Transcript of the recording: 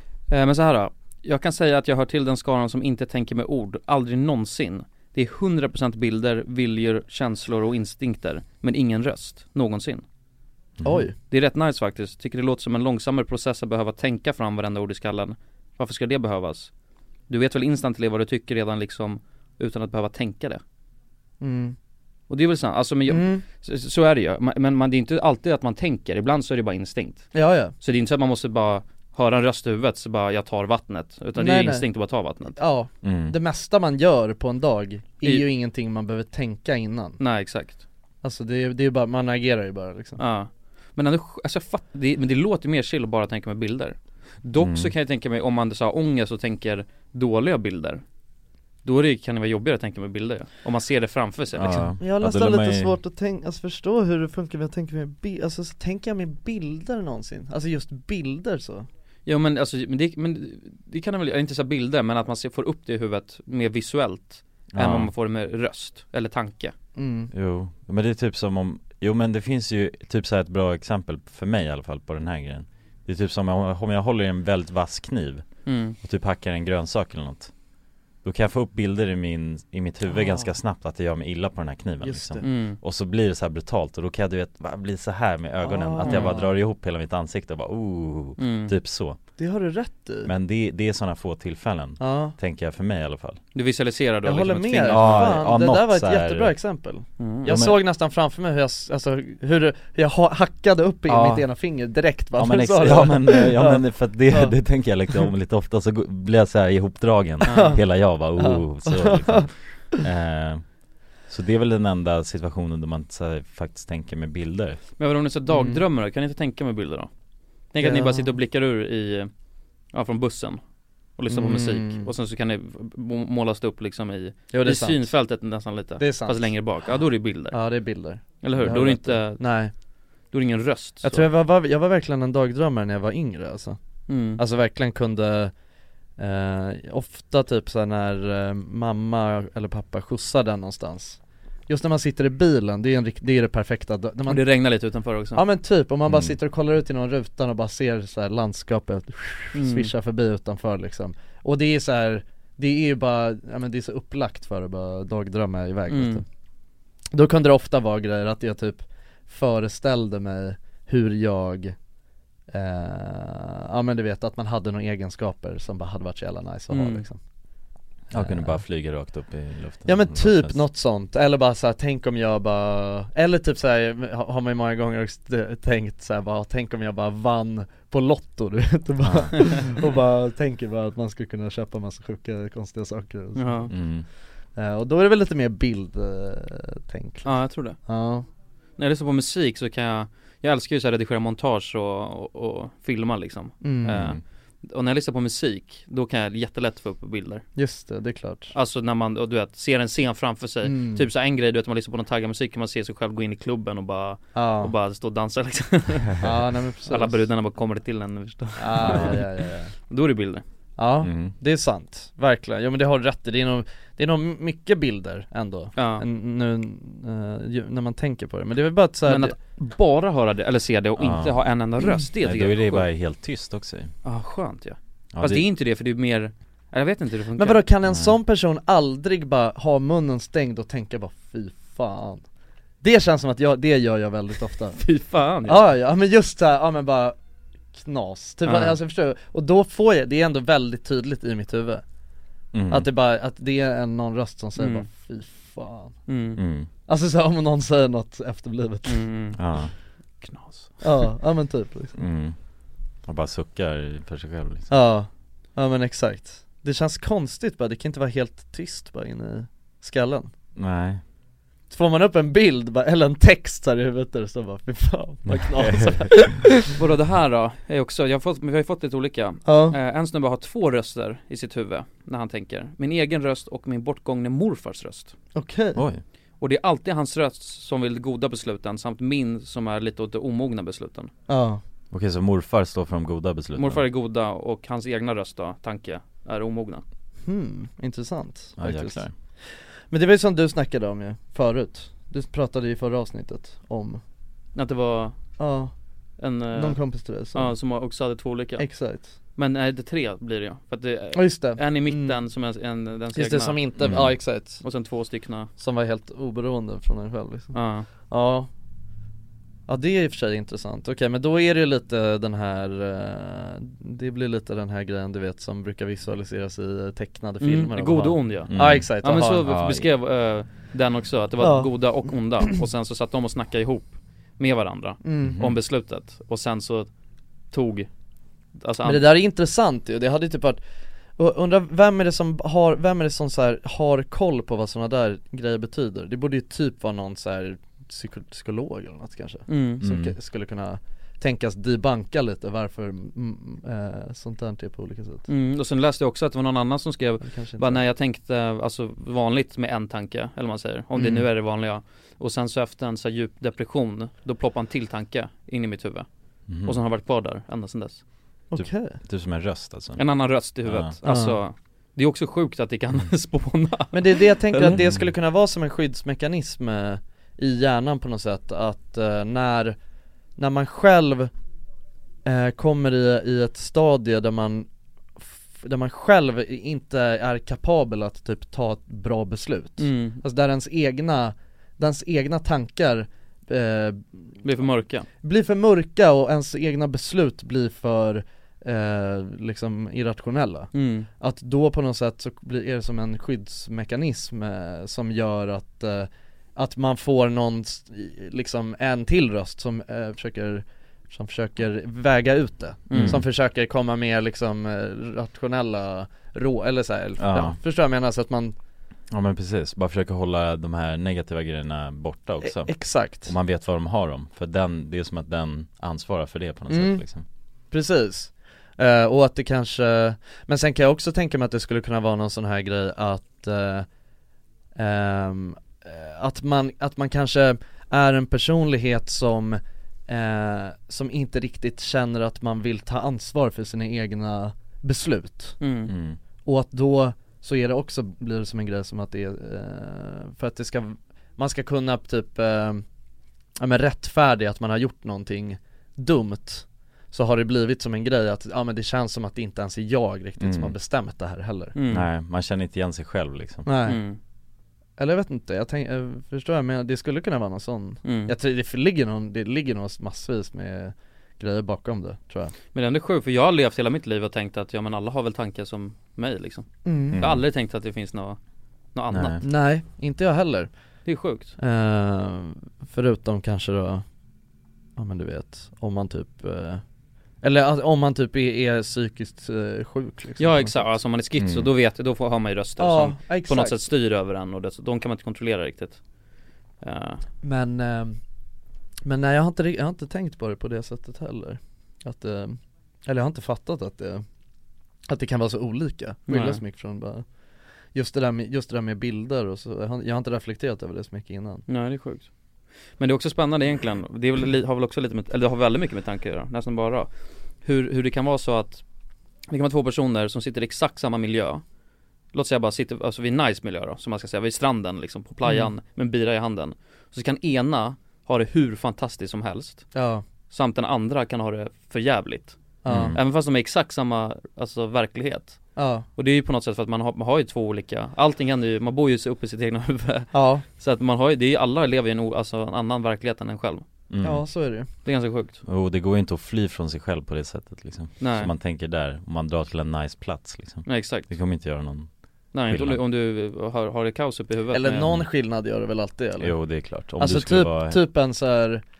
eh, Men så här då, jag kan säga att jag hör till den skaran som inte tänker med ord, aldrig någonsin Det är 100% bilder, viljor, känslor och instinkter, men ingen röst, någonsin Oj. Det är rätt nice faktiskt, tycker det låter som en långsammare process att behöva tänka fram varenda ord i skallen Varför ska det behövas? Du vet väl instantly vad du tycker redan liksom utan att behöva tänka det? Mm. Och det är väl sant, alltså men jag, Mm. så, så är det ju, Ma- men man, det är inte alltid att man tänker, ibland så är det bara instinkt Ja, ja. Så det är inte så att man måste bara höra en röst i huvudet så bara jag tar vattnet, utan det är Nej, ju nej. instinkt att bara ta vattnet Ja, Mm. det mesta man gör på en dag är I- Mm. ju ingenting man behöver tänka innan Nej exakt Alltså det är ju det är ju bara, man agerar ju bara liksom Ja Men ändå, alltså jag fatt, det, men det låter mer chill att bara tänka med bilder Dock Mm. så kan jag tänka mig om man så har ångest och tänker dåliga bilder Då är det, kan det vara jobbigare att tänka med bilder ja. Om man ser det framför sig liksom Men jag har nästan lite svårt att tänka, alltså förstå hur det funkar med att tänka med bi- alltså så tänker jag med bilder någonsin? Alltså just bilder så Ja men alltså, men det, men det kan det väl, inte så här bilder men att man ser, får upp det i huvudet mer visuellt Ja. Än om man får det med röst, eller tanke Mm. Jo, men det är typ som om, jo men det finns ju typ så här ett bra exempel för mig i alla fall på den här grejen Det är typ som om om jag håller i en väldigt vass kniv Mm. och typ hackar en grönsak eller något Då kan jag få upp bilder i, min, i mitt huvud Ah. ganska snabbt att det gör mig illa på den här kniven Just liksom. det. Mm. Och så blir det så här brutalt och då kan jag du vet, bara bli så här med ögonen Att jag bara Ah. drar ihop hela mitt ansikte och bara oh, Mm. typ så Det har du rätt i Men det, det är sådana få tillfällen, Ja. tänker jag för mig i alla fall Du visualiserar då liksom Jag håller ett med, finger. fan, det där var ett så här- jättebra exempel Mm. Jag Ja, men- såg nästan framför mig hur jag, s- alltså hur, hur jag ha- hackade upp i Ja. mitt ena finger direkt bara Ja men, när ex- du sa det. ja, men, eh, ja, Ja. men för att det, Ja. det tänker jag liksom lite ofta så go- blir jag så här ihopdragen Ja. Hela jag bara Ja. oh, så liksom. eh, Så det är väl den enda situationen där man så här, faktiskt tänker med bilder Men vadå om Mm. ni så dagdrömmer då? Kan ni inte tänka med bilder då? Tänk att ni Ja. bara sitter och blickar ur i, ja från bussen och lyssnar på Mm. musik och sen så kan det må- målas det upp liksom i, Jo, det är i sant. synfältet nästan lite Det är sant. Fast längre bak, ja då är det bilder Ja det är bilder Eller hur? Det har Då är det du rätt inte, Nej då är det ingen röst Jag så. tror jag var- var, jag var verkligen en dagdrömmare när jag var yngre alltså Mm. Alltså verkligen kunde eh, Ofta typ såhär när eh, mamma eller pappa skjutsar den någonstans Just när man sitter i bilen, det är, en, rikt- det, är det perfekta dag- när man, Och det regnar lite utanför också Ja men typ, om man bara Mm. sitter och kollar ut genom rutan och bara ser så här landskapet Mm. svischa förbi utanför liksom Och det är så här, det är ju bara, ja men det är så upplagt för att bara dagdrömma iväg Mm. vet du. Då kunde det ofta vara grejer att jag typ föreställde mig hur jag eh, Ja men du vet att man hade några egenskaper som bara hade varit så jävla nice att Mm. ha liksom Jag kunde bara flyga rakt upp i luften Ja men typ Något- något sånt, eller bara såhär, tänk om jag bara Eller typ såhär, ha- har man ju många gånger också t- tänkt såhär bara, tänk om jag bara vann på Lotto du vet och bara, och bara tänker bara att man skulle kunna köpa massa sjuka konstiga saker och, så. Ja. Eh, och då är det väl lite mer bildtänk Ja, jag tror det. Ja. När jag lyssnar på musik så kan jag, jag älskar ju så här redigera montage och, och, och filma liksom. Mm. Eh, och när jag lyssnar på musik, då kan jag jättelätt få upp bilder. Just det, det är klart Alltså när man, och du vet, ser en scen framför sig. Mm. Typ så här en grej, du vet, man lyssnar på någon taggad musik kan man se sig själv gå in i klubben och bara, Ja. och bara stå och dansa liksom. Ja, nej, men precis. Alla brudarna bara kommer till en, förstår du? Ja, ja, ja, ja, ja. Då är det bilder. Ja, Mm. det är sant, verkligen. Ja men det har du rätt i, det är nog, det är nog mycket bilder ändå Ja. N- Nu, eh, ju- när man tänker på det, men det är väl bara att så här, Men att bara höra det, eller se det och Ja. inte ha en enda röst, det Nej, tycker då är jag det sjukt. bara helt tyst också ju. Ja, skönt ja. Ja, Fast det... det- är inte det för det är mer, jag vet inte hur det funkar Men vadå, kan en sån person aldrig bara ha munnen stängd och tänka bara fy fan? Det känns som att jag, det gör jag väldigt ofta Fy fan ja, ja, ja men just såhär, ja men bara knas, typ, Ja. alltså förstår du? Och då får jag, det är ändå väldigt tydligt i mitt huvud Mm. Att det bara, att det är en, någon röst som säger Mm. bara fy fan Mm. Mm. Alltså såhär om någon säger något efterblivet Ja. Knas Ja, ja men typ liksom. Mm. Och bara suckar för sig själv liksom. Ja, ja men exakt Det känns konstigt bara, det kan inte vara helt tyst bara inne i skallen Nej. Så Får man upp en bild bara, eller en text här i huvudet där det står bara fy fan vad knas Vadå det här då? Är också, jag har fått, vi har ju fått lite olika Ja. eh, En snubbe har två röster i sitt huvud när han tänker Min egen röst och min bortgångne morfars röst Okej Oj Och det är alltid hans röst som vill goda besluten samt min som är lite åt det omogna besluten Ja Okej så morfar står för de goda besluten? Morfar är goda och hans egna röst då, tanke, är omogna Hmm, intressant Ja, faktiskt. jäklar. Men det var ju som du snackade om ju, förut Du pratade ju i förra avsnittet om Att det var Ja. en, eh, Någon kompis till dig som- Ja, som också hade två olika Exakt Men nej, det är tre blir det ju För att det, Ja, just det. Mm. En i mitten som är en, den det, som inte- Mm. ja, exakt Och sen två stycken Som var helt oberoende från en själv liksom. Ja Mm. Ja Ja det är i och för sig intressant, okej men då är det ju lite den här eh, Det blir lite den här grejen du vet som brukar visualiseras i eh, tecknade Mm, filmer God ha- och ond ja Ja exakt, Ja men att ha så en- ja, beskrev eh, den också, att det var Ja. goda och onda och sen så satt de och snackade ihop med varandra Mm. om beslutet och sen så tog alltså, Men det där är intressant ju, det hade ju typ varit och Undrar vem är det som har, vem är det som så här har koll på vad sådana där grejer betyder? Det borde ju typ vara någon så här psyko- psykolog eller något kanske Mm. Som Mm. ka- skulle kunna tänkas debanka lite varför mm, eh, sånt där är på olika sätt Mm, och sen läste jag också att det var någon annan som skrev, kanske bara när jag tänkte, alltså vanligt med en tanke, eller vad man säger, om Mm. det nu är det vanliga Och sen så efter en så här djup depression, då ploppar en till tanke in i mitt huvud Mhm. Mm. Och sen har varit kvar där ända sedan dess Okej Typ, typ som en röst alltså En annan röst i huvudet, Ja. Mm. alltså Ja. Det är också sjukt att det kan spåna Men det är det jag tänker Eller? att det skulle kunna vara som en skyddsmekanism eh, i hjärnan på något sätt att eh, när, när man själv eh, kommer i, i ett stadie där man f- där man själv inte är kapabel att typ ta ett bra beslut Mm. Alltså där ens egna, ens egna tankar eh, Blir för mörka blir för mörka och ens egna beslut blir för eh, liksom irrationella Mm. Att då på något sätt så blir, är det som en skyddsmekanism eh, som gör att, eh, att man får någon, s- i- liksom en till röst som eh, försöker som försöker väga ut det, Mm. som försöker komma med liksom eh, rationella rå, eller så här, ja. Ja. förstår jag vad jag menar? Så att man, Ja men precis, bara försöka hålla de här negativa grejerna borta också E- exakt. Och man vet vad de har dem, för den, det är som att den ansvarar för det på något Mm. sätt liksom Precis. Eh, och att det kanske, men sen kan jag också tänka mig att det skulle kunna vara någon sån här grej att eh, ehm, eh, att, man, att man kanske är en personlighet som eh, som inte riktigt känner att man vill ta ansvar för sina egna beslut Mm. Mm. och att då så är det också, blir det som en grej som att det är, eh, för att det ska, man ska kunna typ, eh, ja men rättfärdiga att man har gjort någonting dumt Så har det blivit som en grej att, ja men det känns som att det inte ens är jag riktigt som Mm. har bestämt det här heller Mm. Nej, man känner inte igen sig själv liksom Nej Eller jag vet inte, jag tänk, eh, förstår jag men det skulle kunna vara någon sån Mm. Jag tror det ligger någon, det ligger någon massvis med grejer bakom det tror jag Men det är ändå sjukt för jag har levt hela mitt liv och tänkt att ja men alla har väl tankar som mig liksom Mm. Jag har aldrig tänkt att det finns något, något annat Nej, inte jag heller Det är sjukt Eh, förutom kanske då, ja men du vet, om man typ eh, Eller att- om man typ är, är psykiskt eh, sjuk liksom Ja exakt, alltså om man är schizo Mm. då vet då får, har man ju röster Ja, som på exakt. något sätt styr över en och det, så de kan man inte kontrollera riktigt Eh, Men, eh, men nej jag har, inte, ri- jag har inte tänkt på det på det sättet heller Att eh, eller jag har inte fattat att det, att det kan vara så olika, skilja Nej. så mycket från bara Just det där med, just det där med bilder och så, jag har, jag har inte reflekterat över det så mycket innan Nej det är sjukt Men det är också spännande egentligen, det är väl, li- har väl också lite med, eller det har väldigt mycket med tankar att göra, nästan bara hur, hur det kan vara så att Det kan vara två personer som sitter i exakt samma miljö Låt säga bara sitter, alltså vid en nice miljö då, som man ska säga, vid stranden liksom, på playan Mm. med en bira i handen Så kan ena ha det hur fantastiskt som helst Ja. Samt den andra kan ha det för jävligt Ja. Mm. Även fast de är exakt samma, alltså verklighet Ja. Och det är ju på något sätt för att man har, man har ju två olika, allting händer ju, man bor ju så uppe i sitt egna huvud Ja. Så att man har ju, det är, ju- alla lever ju i en, o- alltså, en annan verklighet än en själv Mm. Ja så är det ju. Det är ganska sjukt Jo det går ju inte att fly från sig själv på det sättet liksom Nej. Som man tänker där, om man drar till en nice plats liksom Nej, exakt. Det kommer inte göra någon Nej inte om skillnad. du, om du har, har det kaos uppe i huvudet Eller med- någon skillnad gör det väl alltid eller? Jo, det är klart. Om alltså du skulle typ, vara- typ en så här,